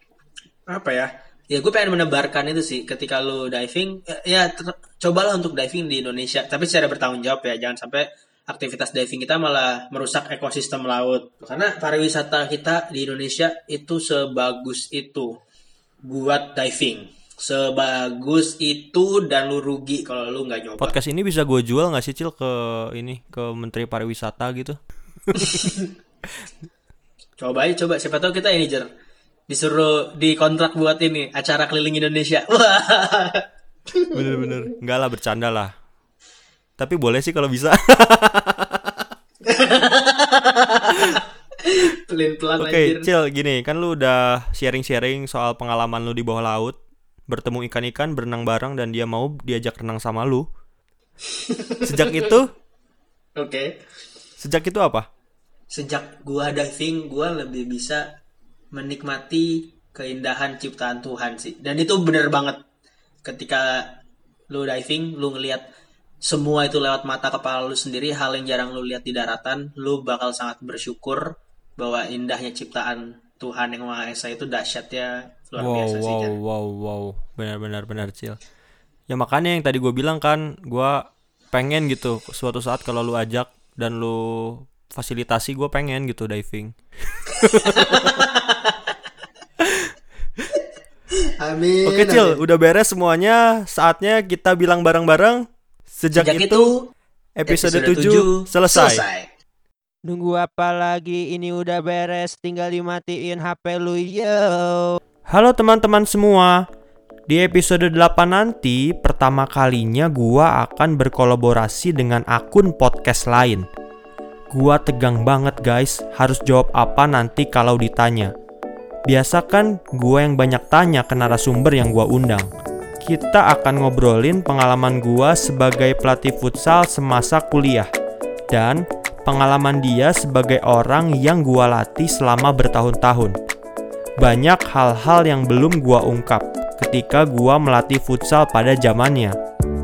apa ya? Ya gue pengen menebarkan itu sih ketika lu diving, ya, ya ter- cobalah untuk diving di Indonesia, tapi secara bertanggung jawab ya, jangan sampai aktivitas diving kita malah merusak ekosistem laut. Karena pariwisata kita di Indonesia itu sebagus itu buat diving. Sebagus itu dan lu rugi kalau lu nggak nyoba. podcast ini bisa gue jual nggak sih Cil ke ini ke Menteri Pariwisata gitu Coba aja coba siapa tahu kita ini jer disuruh di kontrak buat ini acara keliling Indonesia. Bener-bener nggak lah bercanda lah tapi boleh sih kalau bisa Pelin-pelan Oke, anjir. Cil, gini, kan lu udah sharing-sharing soal pengalaman lu di bawah laut, bertemu ikan-ikan, berenang bareng dan dia mau diajak renang sama lu. Sejak itu, Oke. sejak itu apa? Sejak gua diving, gua lebih bisa menikmati keindahan ciptaan Tuhan sih. Dan itu bener banget. Ketika lu diving, lu ngelihat semua itu lewat mata kepala lu sendiri, hal yang jarang lu lihat di daratan, lu bakal sangat bersyukur bahwa indahnya ciptaan Tuhan yang Maha Esa itu dahsyatnya luar wow, biasa sih. wow, Jar. wow, wow, benar-benar benar, Cil. Ya makanya yang tadi gue bilang kan, gua pengen gitu suatu saat kalau lu ajak dan lu fasilitasi gue pengen gitu diving. Amin. Oke Cil, amin. udah beres semuanya. Saatnya kita bilang bareng-bareng. Sejak, Sejak itu, itu Episode, 7 selesai. Nunggu apa lagi? Ini udah beres, tinggal dimatiin HP lu yo. Halo teman-teman semua. Di episode 8 nanti, pertama kalinya gua akan berkolaborasi dengan akun podcast lain. Gua tegang banget guys, harus jawab apa nanti kalau ditanya. Biasa kan gua yang banyak tanya ke narasumber yang gua undang. Kita akan ngobrolin pengalaman gua sebagai pelatih futsal semasa kuliah dan pengalaman dia sebagai orang yang gua latih selama bertahun-tahun. Banyak hal-hal yang belum gua ungkap ketika gua melatih futsal pada zamannya.